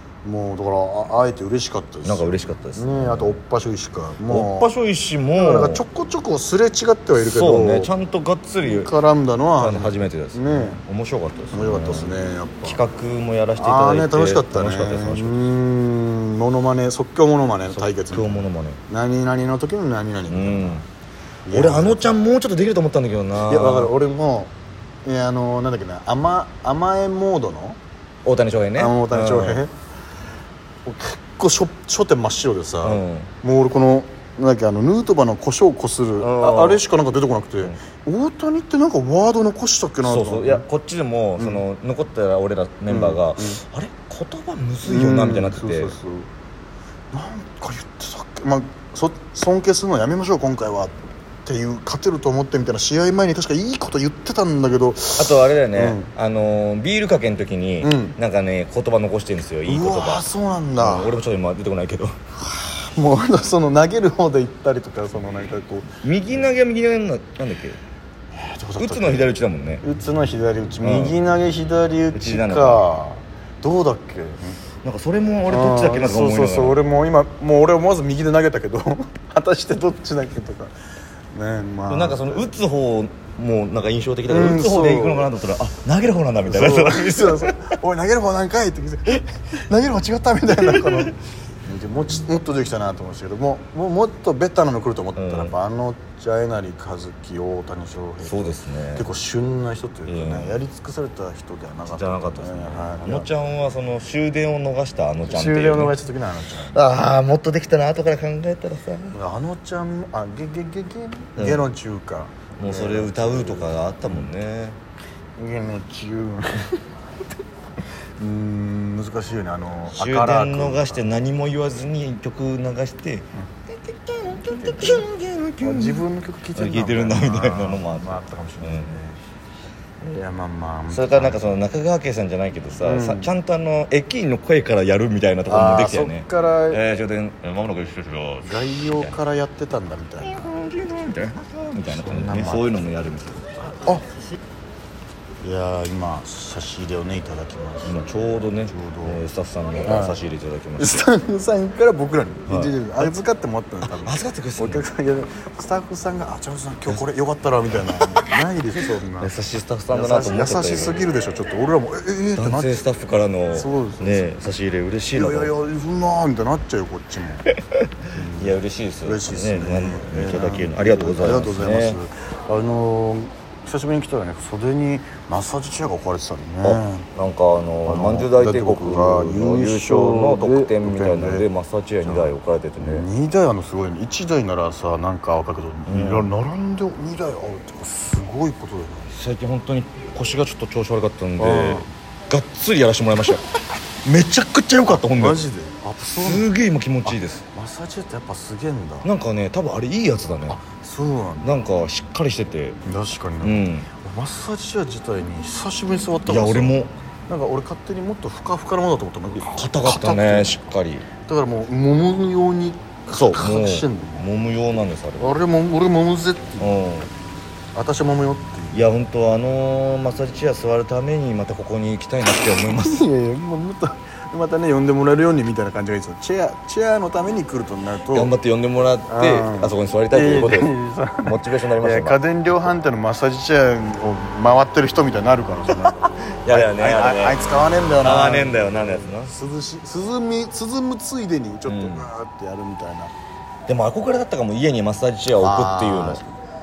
もうだからあ会えて嬉しかったですなんか嬉しかったですねねあとおっぱしょいしかおもっうぱしょいしもなんかちょこちょこすれ違ってはいるけどそうねちゃんとがっつり絡んだのあはの初めてですね面白かったですね面白かったですねやっぱ企画もやらせていあたあだいてね楽しかったね楽しかったです楽しうかっんモノマネ即興モノマネのた対決即興ものもね何々の時の何々、ういん俺あのちゃんもうちょっとできると思ったんだけどなやわかる俺もいやあのなんだっけな甘甘えモードの大谷翔平ねあの大谷翔平、うん結構しょ初手真っ白でさ、うんもう俺このなんだっけあのヌートバーの胡椒をこするんああれしかなんか出てこなくて、大谷ってなんかワード残したっけなとそ思ってうそういやこっちでもその残った俺らメンバーがあれ言葉むずいよなみたいになっててうんそうそうそうなんか言ってたっけ、まあ、そ尊敬するのやめましょう今回はっていう勝てると思ってみたいな試合前に確かいいこと言ってたんだけどあとあれだよね、あのービールかけの時に、うんなんかね言葉残してるんですよいい言うわ葉ーそうなんだ、うん俺もちょっと今出てこないけど もう俺のその投げる方で行ったりとかそのなんかこう右投げは右投げななんだっえどうだったっけけ打つのは左打ちだもんね打つの左打ちうん右投げ左打打ちちかなのどうだっけなんかそれも俺どっちだっけなあーとか思いながそうらそうそう俺も今もう俺はまず右で投げたけど 果たしてどっちだっけとかねえまあなんかその打つ方もなんか印象的だから、うん打つ方でいくのかなと思ったらあ投げる方なんだみたいなそうそうそうそうおい投げる方何回って聞いてえ投げる方違ったみた いなこのもうちもっとできたなと思うんですけどももうもっとベタなの来ると思ったら、うんやっぱあのジャエナリ和樹大谷翔平 そうですね結構旬な人というかね、うんやり尽くされた人ではなかった、じゃなかったですね、はい、あのちゃんはその終電を逃したあのちゃんって終いう、了の終わした時のあのちああもっとできたな後から考えたらさゃんあのちゃんもあゲゲゲゲ、うんゲの中華もうそれ歌うとかがあったもんね、ゲの中うーん難しいよねあの終電赤らーくん逃して何も言わずに曲流して「ピュン自分の曲聴いてる聴いてるんだみたいなのもああーってまああったかもしれないですね、いやまあまあそれからなんかその中川家さんじゃないけどさ,、うんさちゃんとあの駅員の声からやるみたいなところもあでーきたよそっねからえー、ちょうどまもなく一緒ですよ概要からやってたんだみたいなみたいなみたいな感そんなじで、もんあね、るそういうのもやるみたいあいやー今差し入れをねいただきまな今しちょうどねちょうどえースタッフさんはのい差し入れいただきまたしスタッフさんから僕らにはいで預かってもらったの多た預かってくれて分たおんだ客さんいやスタッフさんが「あちゃんさん今日これよかったら」みたい なないでしょそんな優しいスタッフさんだなと思ってた優しすぎるでしょちょっと俺らも「えええーってなっ男ちゃ性スタッフからのそうですね差し入れ嬉しいなう「いやいやいやとそんな」みたいになっちゃうよこっちもいや嬉しいですよ嬉しいですねなんいただけるのありがとうございます、ね、ありがとうございますあのー久しぶりに来たらね袖にマッサージチェアが置かれてたんでねなんかあのまんじゅう大帝国が優勝の得点みたいなのでマッサージ屋2台置かれててね2台あるのすごいね1台ならさなんか赤けど、いや並んで2台あるってこれすごいことだよね最近本当に腰がちょっと調子悪かったんであがっつりやらせてもらいましたよめちゃくちゃ良かったほんでマすジであそうなんだげえ今気持ちいいですマッサージってやっぱすげえんだなんかね多分あれいいやつだねそうなんだなんかしっかりしてて確かにな、うんマッサージチェア自体に久しぶりに座ったいからやさ俺もなんか俺勝手にもっとふかふかなものだと思ったなん硬かったねしっかりだからもう揉むようにそうもう隠してんの揉む用なんですあれはあれも俺揉むぜってうん私揉むよっていや本当あのマッサージチェア座るためにまたここに行きたいなって思いま すいやいやもうもっとまたね呼んでもらえるようにみたいな感じがいいですよチェアチェアのために来るとなると頑張って呼んでもらってうんあそこに座りたいということでいやいやいやモチベーションになりまいしたや今家電量販店のマッサージチェアを回ってる人みたいになるからさいやだよねあいあれねああいつ買わねえんだよなああねえんだよなのやつな涼し涼み涼むついでにちょっとうんガーってやるみたいな、でも憧れだったかも家にマッサージチェアを置くっていうのあー